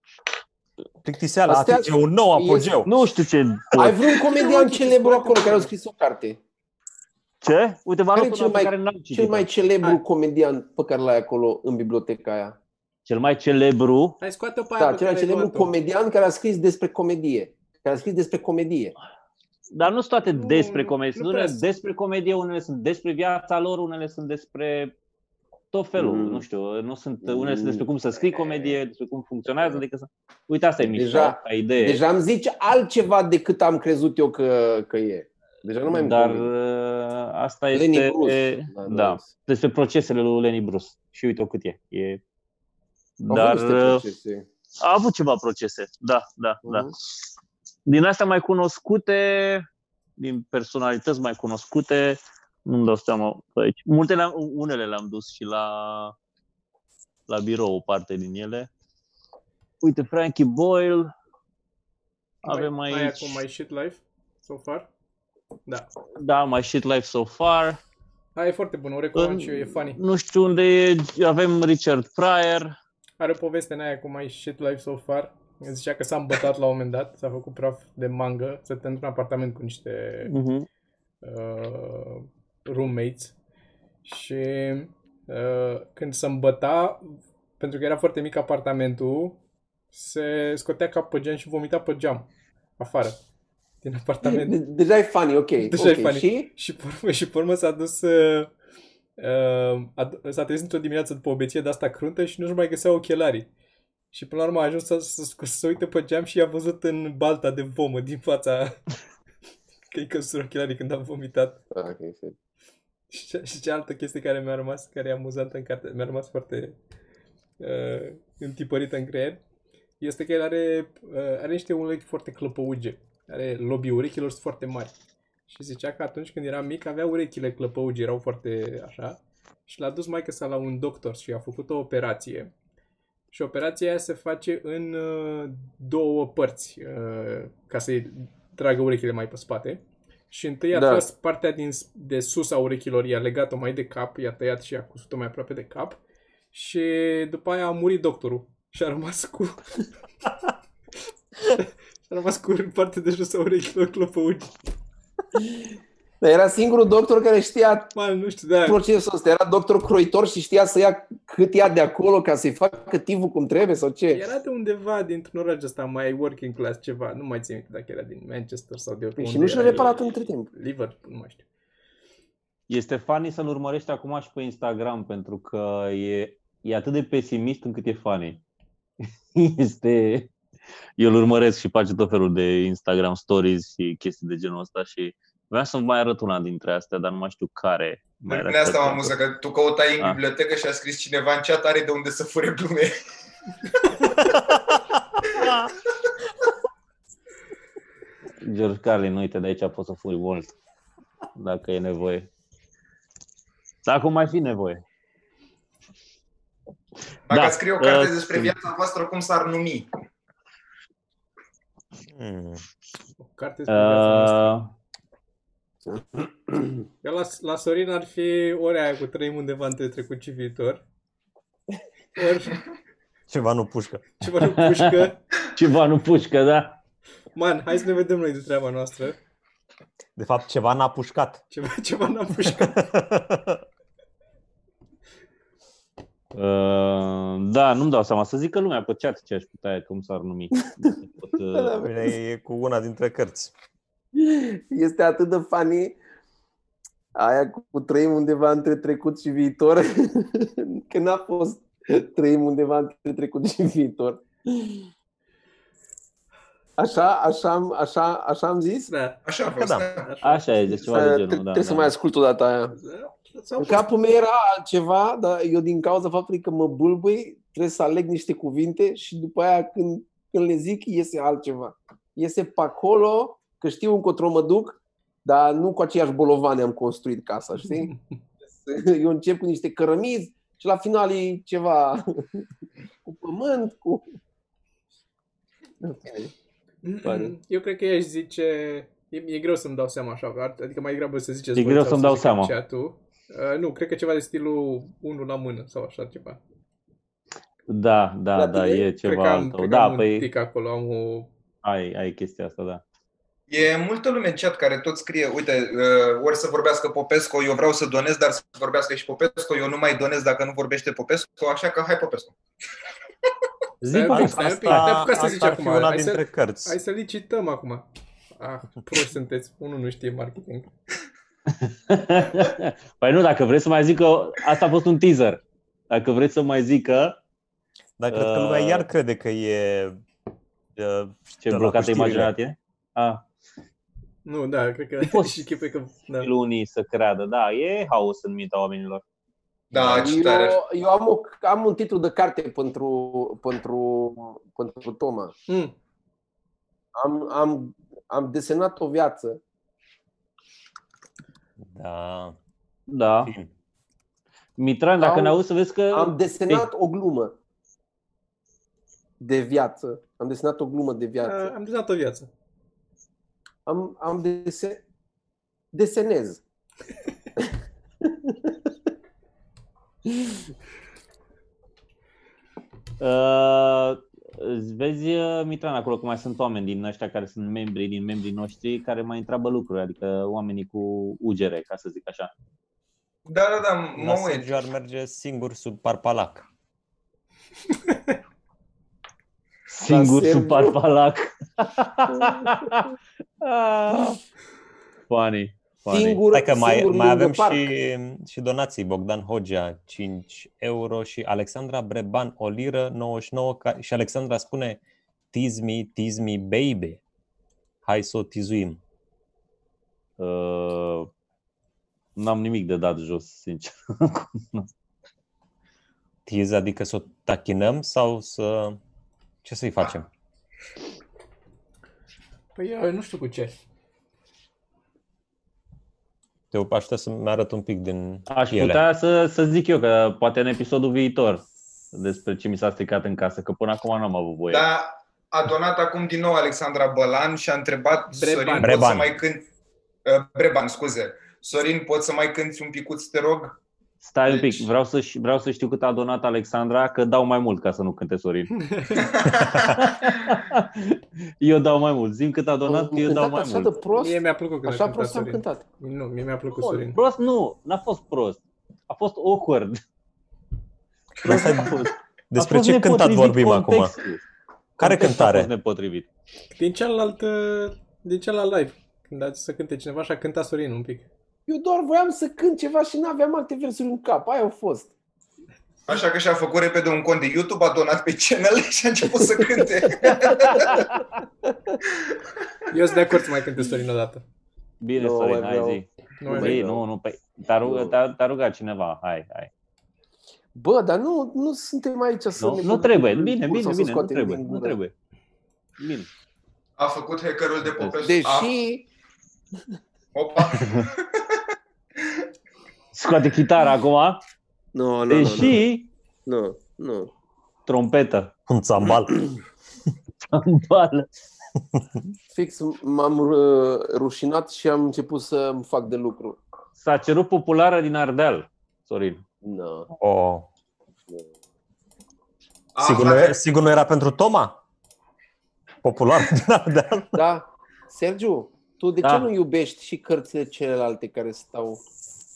Plictiseala Astea- atinge un nou apogeu. Nu știu ce... Ai vreun comedian celebru acolo care a scris o carte? Ce? Uite, vă Care arăt e cel una pe mai- care n-am citit Cel mai celebru Hai. comedian pe care l-ai acolo în biblioteca aia. Cel mai celebru Hai, scoate-o pe aia Da, pe cel mai care ai celebru luat-o. comedian care a scris despre comedie. Care a scris despre comedie. Dar nu sunt toate Nu, despre nu- comedie. nu Sunt prea unele despre comedie, unele sunt despre viața lor, unele sunt despre tot felul. Mm. Nu știu, nu sunt, Mm. unele sunt despre cum să scrii comedie, despre cum funcționează. Adică să... Uite, asta e mișto, Deja- ca idee. Deja îmi zice altceva decât am crezut eu că, că e. Deja nu mai Dar îmi convine. uh, asta Lenny este Bruce. da, despre procesele lui Lenny Bruce. Și uite cât e. e... Au Dar avut niște uh, procese. a avut ceva procese. Da, da, da. Mhm. Din astea mai cunoscute, din personalități mai cunoscute, nu-mi dau seama pe aici. Multe le-am, unele le-am dus și la la birou o parte din ele. Uite, Frankie Boyle. Avem mai, aici, Mai acum mai shit life so far? Da. da, My Shit Life So Far. Aia e foarte bună, o recomand și eu, e funny. Nu știu unde e, avem Richard Pryor. Are o poveste în aia cu mai shit life so far. Zicea că s-a îmbătat la un moment dat, s-a făcut praf de mangă, să te într-un apartament cu niște Mhm. uh, roommates și uh, când se îmbăta, pentru că era foarte mic apartamentul, se scotea cap pe geam și vomita pe geam, afară, din apartament. De- Deja e funny, ok. Deja e ok. funny. Și? Și pe urmă, și pe urmă s-a dus uh, uh, a, s-a trezit într-o dimineață după o beție de asta cruntă și nu-și mai găsea ochelarii. Și până la urmă a ajuns să, să, să se uite pe geam și i-a văzut în balta de vomă din fața că i căzut ochelarii când a vomitat. Ah, ok, shit. Și, ce- și ce altă chestie care mi-a rămas, care e amuzantă în carte, mi-a rămas foarte uh, întipărită în creier, este că el are, uh, are niște urechi foarte clăpăuge. Are lobii urechilor sunt foarte mari. Și zicea că atunci când era mic avea urechile clăpăuge, erau foarte așa. Și l-a dus maică sa la un doctor și a făcut o operație. Și operația aia se face în uh, două părți, uh, ca să-i tragă urechile mai pe spate. Și întâi a Da. tras partea din, s- de sus a urechilor, i-a legat-o mai de cap, i-a tăiat și a cusut-o mai aproape de cap. Și după aia a murit doctorul. Și a rămas cu... și a rămas cu partea de jos a urechilor clopăugi. Dar era singurul doctor care știa Man, nu știu, da. procesul ăsta. Era doctor croitor și știa să ia cât ia de acolo ca să-i facă tivul cum trebuie sau ce? Era de undeva dintr-un oraș ăsta mai working class ceva. Nu mai țin minte dacă era din Manchester sau de Păi și unde nu și-a era reparat el. între timp. Liverpool, nu mai știu. Este funny să-l urmărești acum și pe Instagram, pentru că e, e atât de pesimist încât e funny. Este... Eu îl urmăresc și face tot felul de Instagram stories și chestii de genul ăsta și vreau să mai arăt una dintre astea, dar nu mai știu care. Mai Pe era mine asta mă cred că- amuză, că tu căutai în Ah. bibliotecă și a scris cineva în chat are de unde să fure glume. George Carlin, uite, de aici poți să furi mult, dacă e nevoie. Dacă mai fi nevoie. Dacă Da, da, scrie o carte uh, despre viața voastră, cum s-ar numi? Hmm. O carte despre viața noastră. Uh, Eu la, la Sorin ar fi ori aia cu trăim undeva între trecut și viitor. Ori Ceva nu pușcă. ceva nu pușcă. ceva nu pușcă, da? Man, hai să ne vedem noi de treaba noastră. De fapt, ceva n-a pușcat. Ceva, ceva n-am pușcat. Uh, da, nu-mi dau seama. Să zică lumea pe chat ce aș putea, cum s-ar numi. Pot, uh, Bine, e cu una dintre cărți. Este atât de funny aia cu trăim undeva între trecut și viitor, că n-a fost trăim undeva între trecut și viitor. Așa, așa, am- așa, așa am zis? Da, Așa a Cred fost. că da. da. așa. Așa e, deci ceva de Tre- genul. Da, Trebuie să da. mai ascult o dată aia. Da, Sau În capul meu era altceva, dar eu din cauza faptului că mă bâlbâi, trebuie să aleg niște cuvinte și după aia când, când le zic, iese altceva. Iese pe acolo, că știu încotro mă duc, dar nu cu aceiași bolovane am construit casa, știi? Eu încep cu niște cărămizi și la final e ceva cu pământ, cu... În fine. Pare. Eu cred că aș zice... E, e greu să-mi dau seama așa, ar- adică mai degrabă să ziceți E voi greu sau să-mi să dau zică seama. Chat-ul. Uh, nu, cred că ceva de stilul unul la mână sau așa ceva. Da, da, La da, tine? e cred ceva că am, al tău. cred că Da, am un păi tic acolo, am o... ai, ai chestia asta, da. E multă lume în chat care tot scrie, uite, uh, ori să vorbească Popescu, eu vreau să donez, dar să vorbească și Popescu, eu nu mai donez dacă nu vorbește Popescu, așa că hai Popescu. Zi Stai un pe pic, stai un pic, te apucă să zici asta ar fi acum. una Hai să, dintre cărți. hai să licităm acum. Ah, proști sunteți. Unul nu știe marketing. Păi nu, dacă vreți să mai zic că asta a fost un teaser. Dacă vreți să mai zică Dar cred că lumea Uh, iar crede că e... uh, ce la blocată cu știrile. imaginea la tine? Ah, Nu, da, cred că poți- și chipă că... Da. unii să creadă. Da, e haos în mintea oamenilor. Da, ce tare. Eu, eu am, o, am un titlu de carte pentru, pentru, pentru Toma. Mm. Am, am, am desenat o viață Da. Da. Fin. Mitran, dacă Am- ne auzi să vezi că... Am desenat o glumă de viață. Am desenat o glumă de Uh, viață. am desenat o viață. Am, am dese... desenez. Uh, îți vezi, uh, Mitran, acolo că mai sunt oameni din ăștia care sunt membri din membrii noștri care mai întreabă lucruri, adică oamenii cu ugere, ca să zic așa. Da, da, da, mă Dar uit. Sergiu ar merge singur sub parpalac. Singur Sergiu. sub parpalac. Ah, funny, funny. Singur, Hai că mai, singur mai lângă avem parc. și, și donații. Bogdan Hogea, 5 euro și Alexandra Breban, o liră, 99 ca, și Alexandra spune Tease me, tease me, baby. Hai să o tizuim. Uh, n-am nimic de dat jos, sincer. Tease adică să o tachinăm sau să... Ce să-i facem? Păi eu nu știu cu ce. Te aș putea să-mi arăt un pic din Aș ele. putea să, să zic eu că poate în episodul viitor despre ce mi s-a stricat în casă, că până acum n-am avut voie. Da, a donat acum din nou Alexandra Bălan și a întrebat Breban. Sorin, poți Breban. să mai cânti... Uh, Breban, scuze. Sorin, poți să mai cânti un picuț, te rog? Stai un Deci- pic, vreau să, vreau să știu cât a donat Alexandra, că dau mai mult ca să nu cânte Sorin. eu dau mai mult. Zim cât a donat, că eu dau mai așa mult. de prost. Mie mi-a plăcut când Așa a cântat prost am Sorin. cântat. Nu, mie mi-a plăcut Prost, Sorin. prost nu, n-a fost prost. A fost awkward. Asta A e- fost- Despre a fost ce cântat nepotrivit vorbim acum? contextul. Care Contextul A fost cântare? nepotrivit. Din cealaltă, din celălalt live. Când a zis să cânte cineva și a cântat Sorin un pic. Eu doar voiam să cânt ceva și n-aveam alte versuri în cap. Aia a fost. Așa că și-a făcut repede un cont de YouTube, a donat pe channel și a început să cânte. Eu sunt de acord să mai cânte Sorin odată. Bine, Nu Sorin, mai hai vreau. zi. Nu mai Zi, vreau. nu, nu, păi, te-a, Nu. rugat, te-a, te-a rugat cineva, hai, hai. Bă, dar nu, nu suntem aici să Nu, ne nu băgăm trebuie, în bine, cur bine, sau să bine, nu scoatem trebuie, din nu gură. trebuie. Bine. A făcut hackerul de Popescu. Deși, A, opa. Scoate chitara acum, nu, nu, nu, deși nu, nu. trompetă. Un țambal. Bală. Fix m-am uh, rușinat și am început să îmi fac de lucru. S-a cerut populară din Ardeal, Sorin. No. Oh. A, Sigur, nu, frate, era- sigur nu era pentru Toma? Popular din Ardeal? Da, Sergiu, tu de Da. ce nu iubești și cărțile celelalte care stau